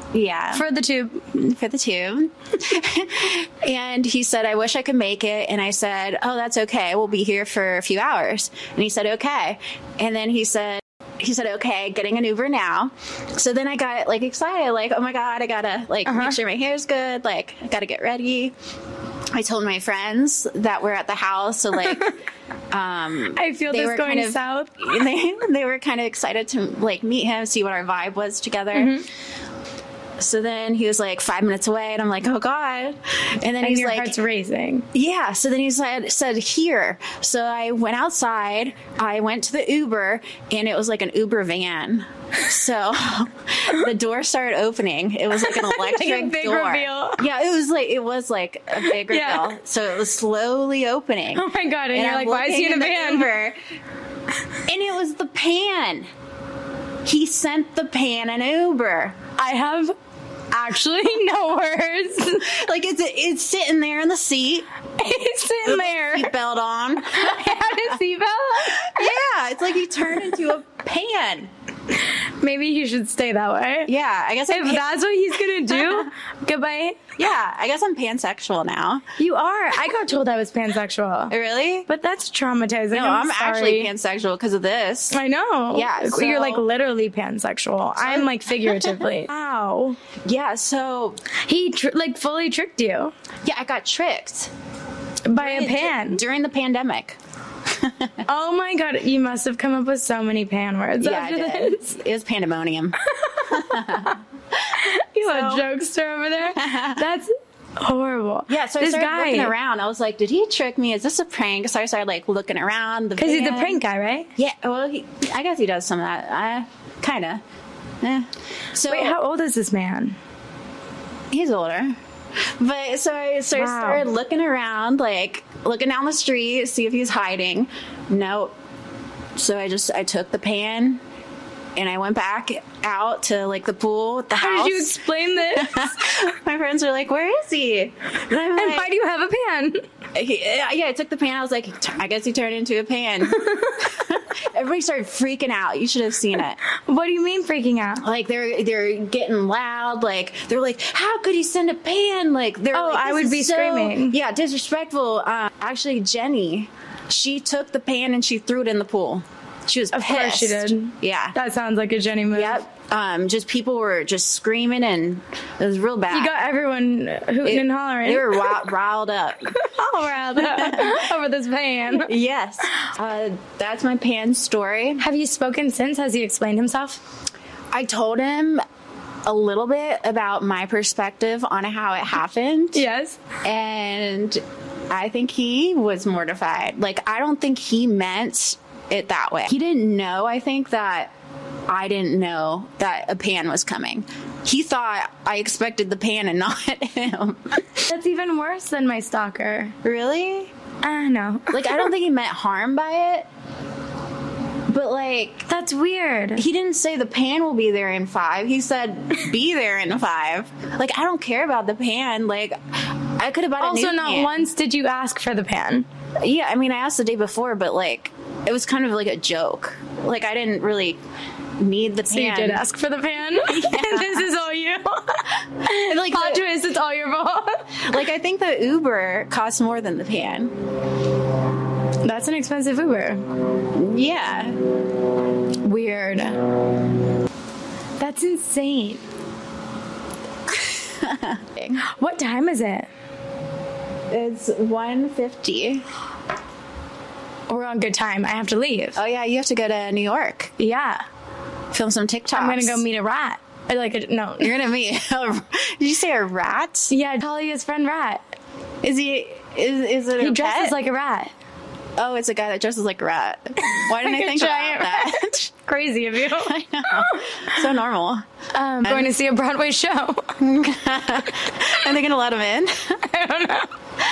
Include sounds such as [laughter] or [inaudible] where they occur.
Yeah. For, for the tube. for the tube. [laughs] and he said, I wish I could make it. And I said, oh, that's okay. We'll be here for a few hours. And he said, okay. And then he said, he said, okay, getting an Uber now. So then I got like excited, like, oh my God, I gotta like make sure my hair's good. Like, I gotta get ready. I told my friends that were at the house. So like, I feel They this were going kind of- south. [laughs] and they they were kind of excited to like meet him, see what our vibe was together. Mm-hmm. So then he was like five minutes away, and I'm like, oh God. And then And he's your like, heart's racing. [laughs] yeah. So then he said, said here. So I went outside. I went to the Uber, and it was like an Uber van. So [laughs] the door started opening. It was [laughs] like an electric big door. reveal. Yeah, it was like it was like a big Yeah. reveal. So it was slowly opening. Oh my god! And, And you're I'm like, why is he in a looking van? the Uber, [laughs] and it was the pan. He sent the pan an Uber. I have actually [laughs] no words. [laughs] Like it's it's sitting there in the seat, He's sitting there. [laughs] seatbelt on. I had a [laughs] seatbelt. yeah, it's like he turned into a pan. Maybe he should stay that way. Yeah, I guess I'm If pan- that's what he's gonna [laughs] do, goodbye. yeah, I guess I'm pansexual now. You are. I got told I was pansexual, Really? but that's traumatizing. No, I'm, actually sorry. pansexual because of this. I know. Yeah, Like, you're like so- literally pansexual. I'm like [laughs] figuratively. Wow. Yeah, so He tr- like fully tricked you yeah, I got tricked by a pan. during the pandemic. Oh my god, you must have come up with so many pan words Yeah, I after did. this. It was pandemonium. [laughs] [laughs] You a jokester over there. That's horrible. Yeah, so I this started guy, looking around. I was like, "Did he trick me? Is this a prank?" So I started like looking around. the because he's a van. prank guy, right? Yeah, well, he, I guess he does some of that. I kind of. Eh. So Wait, how old is this man? he's older. But so I so I Wow. started looking around, like looking down the street, see if he's hiding. No. So I just I took the pan and I went back out to like the pool with the How house. [laughs] did you explain this? [laughs] My friends were like, "Where is he?" And and I'm like- why do you have a pan? He- uh, yeah, yeah, I took the pan. I was like, I guess he turned into [laughs] a pan. Everybody started freaking out. You should have seen it. What do you mean freaking out? Like they're they're getting loud. Like they're like, how could he send a pan? Like they're Oh, like, I this would is be so- screaming. Yeah, disrespectful. Um, actually, Jenny, she took the pan and she threw it in the pool. She was Of course she pissed. did. Yeah. That sounds like a Jenny move. Yep. Um, just people were just screaming and it was real bad. You got everyone hooting It- and hollering. They were riled, riled up. [laughs] all riled up [laughs] over this pan. Yes. Uh, that's my pan story. Have you spoken since? Has he explained himself? I told him a little bit about my perspective on how it happened. Yes. And I think he was mortified. Like, I don't think he meant it that way. He didn't know, I think, that I didn't know that a pan was coming. He thought I expected the pan and [laughs] not him. That's even worse than my stalker. really? Ah, no. Like, I don't think he meant harm by it. But, like, That's weird. he didn't say the pan will be there in five. He said be there in five. Like I don't care about the pan. Like I could have bought a Also, new not pan. once did you ask for the pan. Yeah, I mean I asked the day before, but like it was kind of like a joke. Like I didn't really need the So pan. you did [laughs] ask for the [laughs] pan. and this is all you. And, like Plot the- twist, it's all your fault. like I think the Uber costs more than the pan. That's an expensive Uber. Yeah. Weird. That's [laughs] insane. What time is it? It's one fifty. We're on good time. I have to leave. Oh yeah, you have to go to New York. Yeah. Film some TikToks. I'm gonna go meet a rat. Or like a no. You're gonna meet a, [laughs] did you say a rat? [laughs] Yeah, Talia's friend rat. Is he is is it a He dresses pet? like a rat. Oh, it's a guy that dresses like a rat. [laughs] Why didn't Like I a think giant about that? [laughs] Crazy [laughs] of you. I know. So normal. Um, going to see a Broadway show. [laughs] And they're gonna let him in. I don't know.